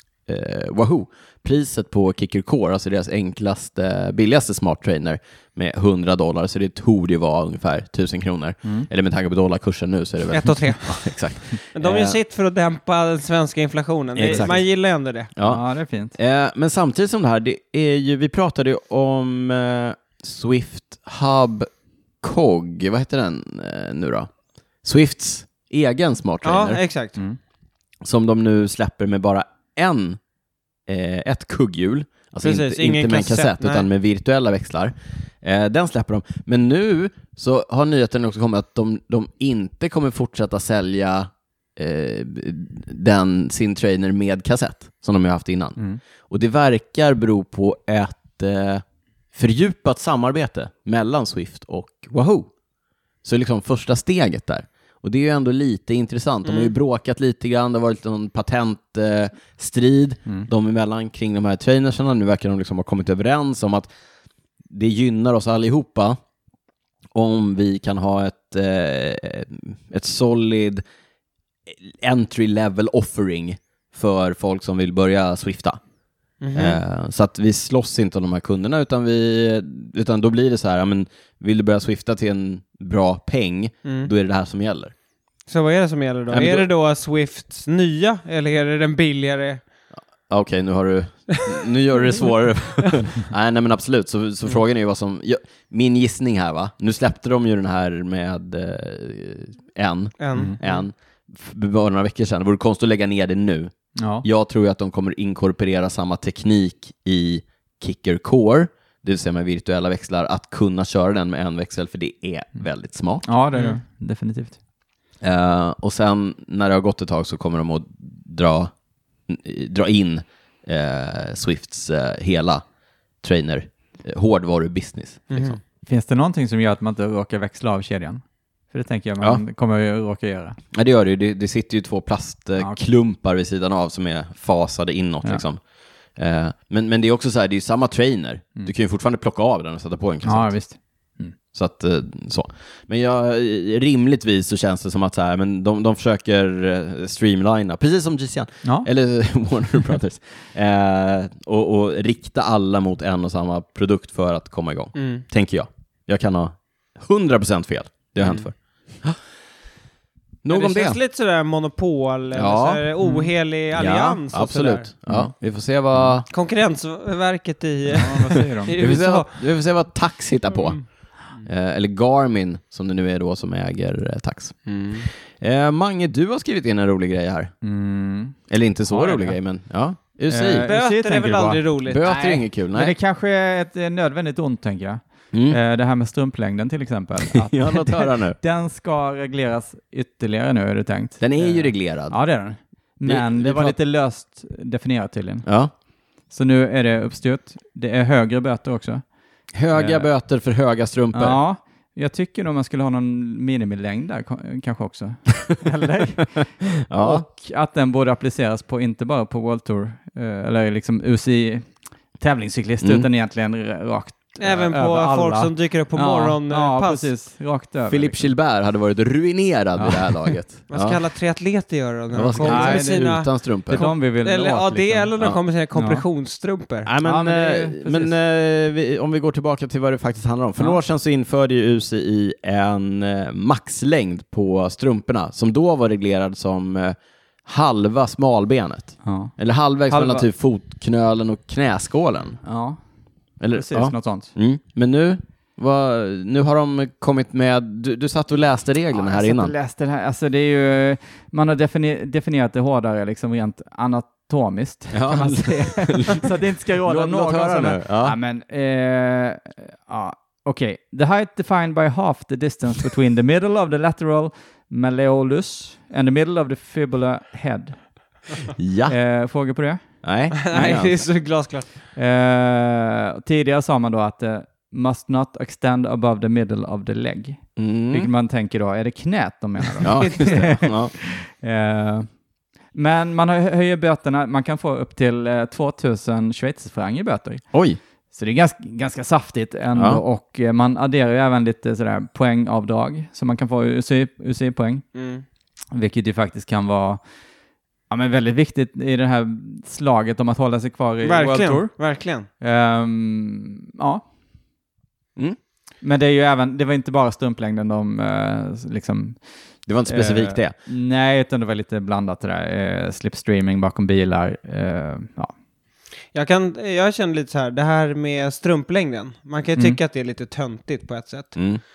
eh, Wahoo priset på Kicker Core, alltså deras enklaste, billigaste smart trainer, med 100 dollar. Så det torde ju vara ungefär 1000 kronor. Eller med tanke på dollarkursen nu så är det väl... Mm. Ett och tre. Ja, exakt. Men de gör Eh. sitt för att dämpa den svenska inflationen. Det, Exakt. man gillar ju ändå det. Ja. Ja, det är fint. Eh, men samtidigt som det här, det är ju, vi pratade ju om eh, Swift Hub Cog, vad heter den eh, nu då? Swifts egen smart Ja, eh. trainer, exakt. Mm. som de nu släpper med bara en, eh, ett kugghjul. Alltså Precis, inte, ingen inte med en kassett, kassett, nej. utan med virtuella växlar. Eh, den släpper de. Men nu så har nyheten också kommit att de, de inte kommer fortsätta sälja eh, den, sin trainer med kassett, som de har haft innan. Mm. Och det verkar bero på ett eh, fördjupat samarbete mellan Swift och Wahoo. Så liksom första steget där. Och det är ju ändå lite intressant. De har ju bråkat lite grann, det har varit någon patentstrid eh, strid de emellan kring de här trainersarna. Nu verkar de liksom ha kommit överens om att det gynnar oss allihopa om vi kan ha ett, eh, ett solid entry level offering för folk som vill börja swifta. Mhm, Mm. Eh, Så att vi slåss inte om de här kunderna, utan, vi, utan då blir det så här, ja, men vill du börja swifta till en bra peng, Mm. då är det det här som gäller. Så vad är det som gäller då? Nej, men är då- det då Swifts nya eller är det den billigare? Ja, Okej, nu har du... Nu gör du det svårare. nej, nej, men absolut. Så, så frågan är ju vad som... ja, min gissning här, va? Nu släppte de ju den här med eh, en, En. en, för bara några veckor sedan. Det vore konstigt att lägga ner det nu. Ja. Jag tror ju att de kommer inkorporera samma teknik i Kicker Core, det vill säga med virtuella växlar, att kunna köra den med en växel, för det Mm. är väldigt smart. ja, det är Mm. det. Definitivt. Eh, och sen när det har gått ett tag så kommer de att dra, dra in eh, Swifts eh, hela trainer, eh, hårdvarubusiness. Liksom. Finns det någonting som gör att man inte råkar växla av kedjan? För det tänker jag man kommer ju råka göra. Ja, det gör det ju. Det, det sitter ju två Ja, okej. plastklumpar vid sidan av som är fasade inåt. Ja. Liksom. Eh, men, men det är också så här, det är ju samma trainer. Du kan ju fortfarande plocka av den och sätta på en kassett. Mm. Ja, visst. Så att, eh, så. Men jag, rimligtvis så känns det som att så här, men de, de försöker eh, streamlina, precis som GCN, Ja. eller Warner Brothers, eh, och, och rikta alla mot en och samma produkt för att komma igång, Mm. tänker jag. Jag kan ha 100% fel, det har hänt för. Nog Mm. det om det. känns lite sådär monopol, eller Ja. Mm. så här ohelig allians ja, och sådär. Mm. absolut. Ja, vi får se vad... Konkurrensverket i... Mm. eh, Ja, vad säger de? Vi får, se vad, USA. Mm. vi får se vad Tax hittar på. Eh, eller Garmin, som det nu är då, som äger eh, Tax. Eh, Mange, du har skrivit in en rolig grej här. Mm. Eller inte så Har jag rolig det? grej, men ja. UCI. Eh, Precis, Böter är tänker väl du på. aldrig roligt? Böter är nej. inget kul, Men det nej. kanske är ett eh, nödvändigt ont, tänker jag. Mm. Eh, Det här med strumplängden till exempel. Att Ja, låt höra nu. den ska regleras ytterligare nu, är det tänkt. Den är ju Eh, reglerad. Ja, det är den. Vi- Men vi det var prat- lite löst definierat tydligen. Ja. Så nu är det uppstyrt. Det är högre böter också. Höga Eh. böter för höga strumpor. Ja, jag tycker nog man skulle ha någon minimilängd där ko- kanske också. Eller? Ja. Och att den borde appliceras på inte bara på World Tour, eh, eller liksom UCI tävlingscyklister, Mm. utan egentligen r- rakt Även på eh, över alla. folk som dyker upp på Ja, ja, morgonpass. precis. Rakt över. Filip Gilbert hade varit ruinerad vid det här laget. vad ska ja. alla triatleter göra när Ja, de vad ska kommer nej, med sina... utan Det är strumpor? de vi vill Eller, åt, ja, det liksom. eller när de Ja. kommer med sina kompressionsstrumpor. Nej, men, Ja, men det är- eh, precis. men, eh, vi, om vi går tillbaka till vad det faktiskt handlar om. För Ja. några år sedan så införde ju UCI en eh, maxlängd på strumporna som då var reglerad som eh, halva smalbenet. Ja, Eller halvvägs Halva. mellan typ fotknölen och knäskålen. ja Eller, precis. ja. Något sånt. Mm. Men nu, vad, nu har de kommit med, du, du satt och läste reglerna Ja, här jag satt innan. och läste det här. Alltså, det är ju, man har defini- definierat det hårdare liksom rent anatomiskt. Ja. Kan man säga. Så att det inte ska råda Låt- någon låt höra sån här- nu. Ja. Ja, men, eh, ja, okej. The height defined by half the distance between the middle of the lateral malleolus and the middle of the fibula head. Ja, Eh, frågor på det? nej. alltså. Nej, det är så glasklart. Eh, tidigare sa man då att eh, must not extend above the middle of the leg. Vilket Mm. man tänker då, är det knät de menar då? Ja, just det. Ja. Eh, men man hö- höjer böterna, man kan få upp till eh, 2000 schweizerfranc i böter. Oj. Så det är ganska, ganska saftigt ändå Ja. och eh, man adderar ju även lite sådär poängavdrag så man kan få UCI UCI-poäng, Mm. vilket ju faktiskt kan vara ja, men väldigt viktigt i det här slaget om att hålla sig kvar i World Tour. Verkligen, verkligen. Ehm, ja. Mm. Men det är ju även, det var inte bara stumplängden de eh, liksom Det var inte specifikt Eh, det. Nej, utan det var lite blandat det där. Eh, slipstreaming bakom bilar. Eh, ja. Jag, kan, jag känner lite så här, det här med strumplängden. Man kan ju Mm. tycka att det är lite töntigt på ett sätt. Mm.